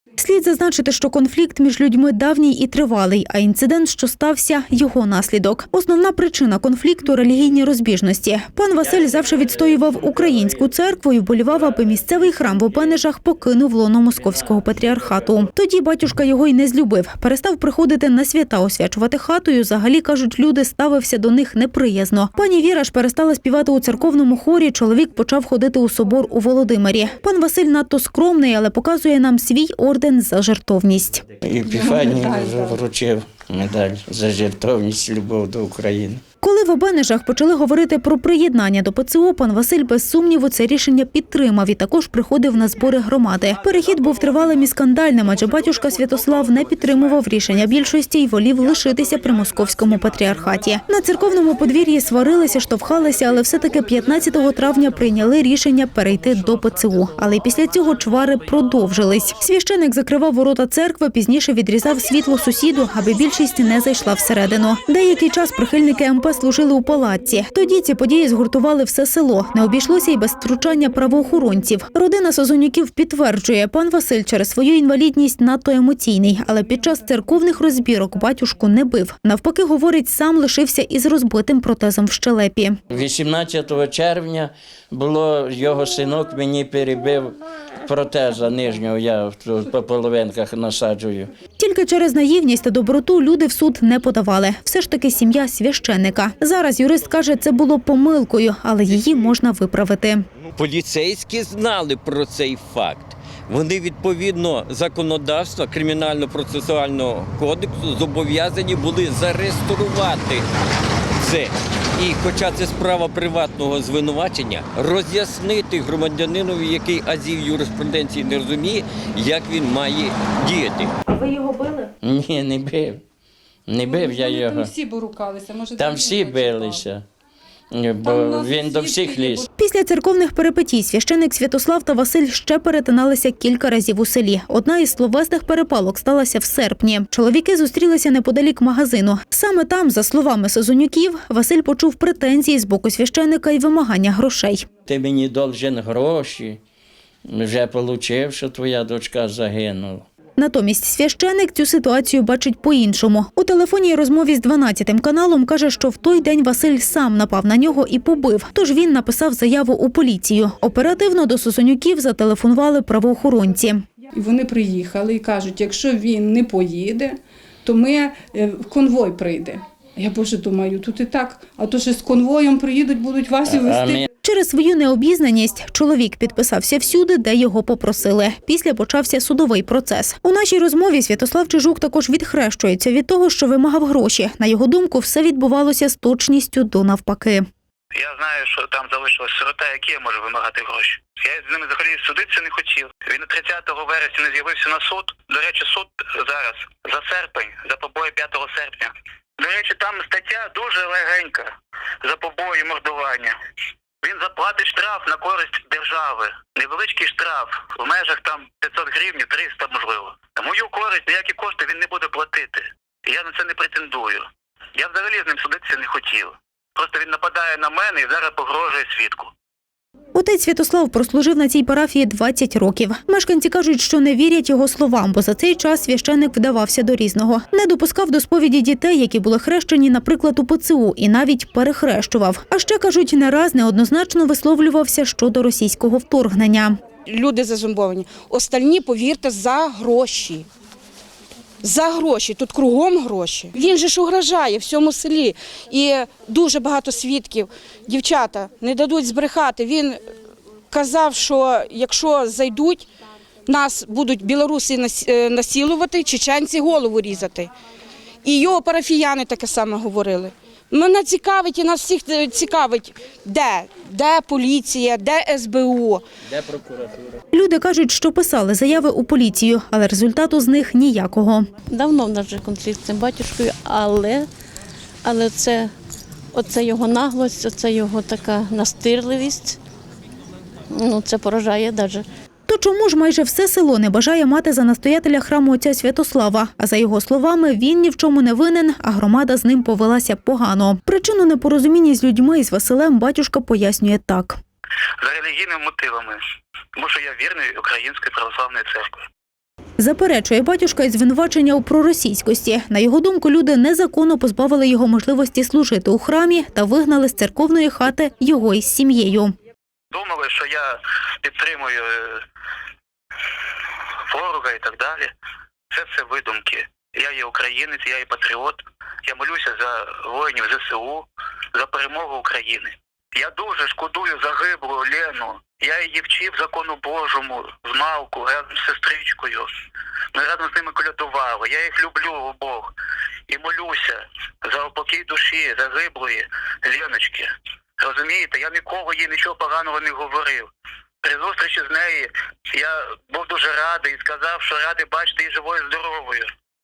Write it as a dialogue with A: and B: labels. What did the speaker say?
A: Слід зазначити, що конфлікт між людьми давній і тривалий, а інцидент, що стався, його наслідок. Основна причина конфлікту релігійні розбіжності. Пан Василь завжди відстоював українську церкву і вболівав, аби місцевий храм в Опенежах покинув лоно московського патріархату. Тоді батюшка його й не злюбив. Перестав приходити на свята освячувати хату. і Взагалі кажуть, люди ставився до них неприязно. Пані Віра ж перестала співати у церковному хорі. Чоловік почав ходити у собор у Володимирі. Пан Василь надто скромний, але показує нам свій орден за жертовність.
B: Вже вручив медаль за жертовність, любов до України.
A: Коли в Обенежах почали говорити про приєднання до ПЦУ, пан Василь без сумніву це рішення підтримав і також приходив на збори громади. Перехід був тривалим і скандальним, адже батюшка Святослав не підтримував рішення більшості і волів лишитися при московському патріархаті. На церковному подвір'ї сварилися, штовхалися, але все-таки 15 травня прийняли рішення перейти до ПЦУ. Але після цього чвари продовжились. Священик закривав ворота церкви, пізніше відрізав світло сусіду, аби більшість не зайшла всередину. Деякий час прихильники МП служили у палаці. Тоді ці події згуртували все село. Не обійшлося й без втручання правоохоронців. Родина Созонюків підтверджує, пан Василь через свою інвалідність надто емоційний, але під час церковних розбірок батюшку не бив. Навпаки, говорить, сам лишився із розбитим протезом в щелепі.
B: 18 червня було його синок мені перебив протеза нижнього, я по половинках насаджую.
A: Тільки через наївність та доброту люди в суд не подавали. Все ж таки сім'я священника. Зараз юрист каже, це було помилкою, але її можна виправити.
C: Поліцейські знали про цей факт. Вони відповідно законодавства кримінально-процесуального кодексу зобов'язані були зареєструвати це. І, хоча це справа приватного звинувачення, роз'яснити громадянинові, який азів юриспруденції не розуміє, як він має діяти.
A: Ви його били?
B: Ні, не бив. Не бив я його.
D: Там всі борукалися. Може,
B: Там всі билися. Бо він до всіх ліз.
A: Після церковних перипетій священик Святослав та Василь ще перетиналися кілька разів у селі. Одна із словесних перепалок сталася в серпні. Чоловіки зустрілися неподалік магазину. Саме там, за словами Созонюків, Василь почув претензії з боку священика і вимагання грошей.
B: Ти мені должен гроші. Вже отримав, що твоя дочка загинула.
A: Натомість священик цю ситуацію бачить по-іншому. У телефонній розмові з 12 каналом каже, що в той день Василь сам напав на нього і побив. Тож він написав заяву у поліцію. Оперативно до Сосонюків зателефонували правоохоронці.
D: І вони приїхали і кажуть, якщо він не поїде, то ми е, конвой прийде. Я боже думаю, тут і так, а то ще з конвоєм приїдуть, будуть вас і вести.
A: Через свою необізнаність чоловік підписався всюди, де його попросили. Після почався судовий процес. У нашій розмові Святослав Чижук також відхрещується від того, що вимагав гроші. На його думку, все відбувалося з точністю до навпаки.
E: Я знаю, що там залишилась сирота, які я можу вимагати гроші. Я з ними взагалі судитися не хотів. Він 30 вересня не з'явився на суд. До речі, суд зараз за серпень, за побої 5 серпня. До речі, там стаття дуже легенька за побої мордування. Він заплатить штраф на користь держави. Невеличкий штраф в межах там 500 гривень, 300 можливо. На мою користь ніякі кошти він не буде платити. І Я на це не претендую. Я взагалі з ним судитися не хотів. Просто він нападає на мене і зараз погрожує свідку.
A: Отець Святослав прослужив на цій парафії 20 років. Мешканці кажуть, що не вірять його словам, бо за цей час священик вдавався до різного. Не допускав до сповіді дітей, які були хрещені, наприклад, у ПЦУ, і навіть перехрещував. А ще кажуть, не раз неоднозначно висловлювався щодо російського вторгнення.
F: люди зазомбовані. Остальні, повірте, за гроші. За гроші, тут кругом гроші. Він же ж угрожає всьому селі. І дуже багато свідків. Дівчата не дадуть збрехати. Він казав, що якщо зайдуть, нас будуть білоруси нас- е, чеченці голову різати. І його парафіяни таке саме говорили. Мене цікавить і нас всіх е, цікавить, де, де поліція, де СБУ.
B: де прокуратура?
A: Люди кажуть, що писали заяви у поліцію, але результату з них ніякого.
G: Давно в нас вже конфлікт з цим батюшкою, але, але це, оце його наглость, оце його така настирливість. Ну, це поражає навіть.
A: То чому ж майже все село не бажає мати за настоятеля храму отця Святослава? А за його словами, він ні в чому не винен, а громада з ним повелася погано. Причину непорозуміння з людьми і з Василем батюшка пояснює так.
E: За релігійними мотивами. Тому що я вірний Української православної церкви.
A: Заперечує батюшка і звинувачення у проросійськості. На його думку, люди незаконно позбавили його можливості служити у храмі та вигнали з церковної хати його із сім'єю.
E: Думали, що я підтримую ворога і так далі. Це все видумки. Я є українець, я є патріот. Я молюся за воїнів ЗСУ, за перемогу України. Я дуже шкодую загиблу Лену. Я її вчив закону Божому з малку, разом з сестричкою. Ми разом з ними колядували. Я їх люблю обох. І молюся за упокій душі загиблої Леночки. Розумієте, я ніколи їй нічого поганого не говорив. При зустрічі з нею я був дуже радий і сказав, що радий бачити її живою здоровою.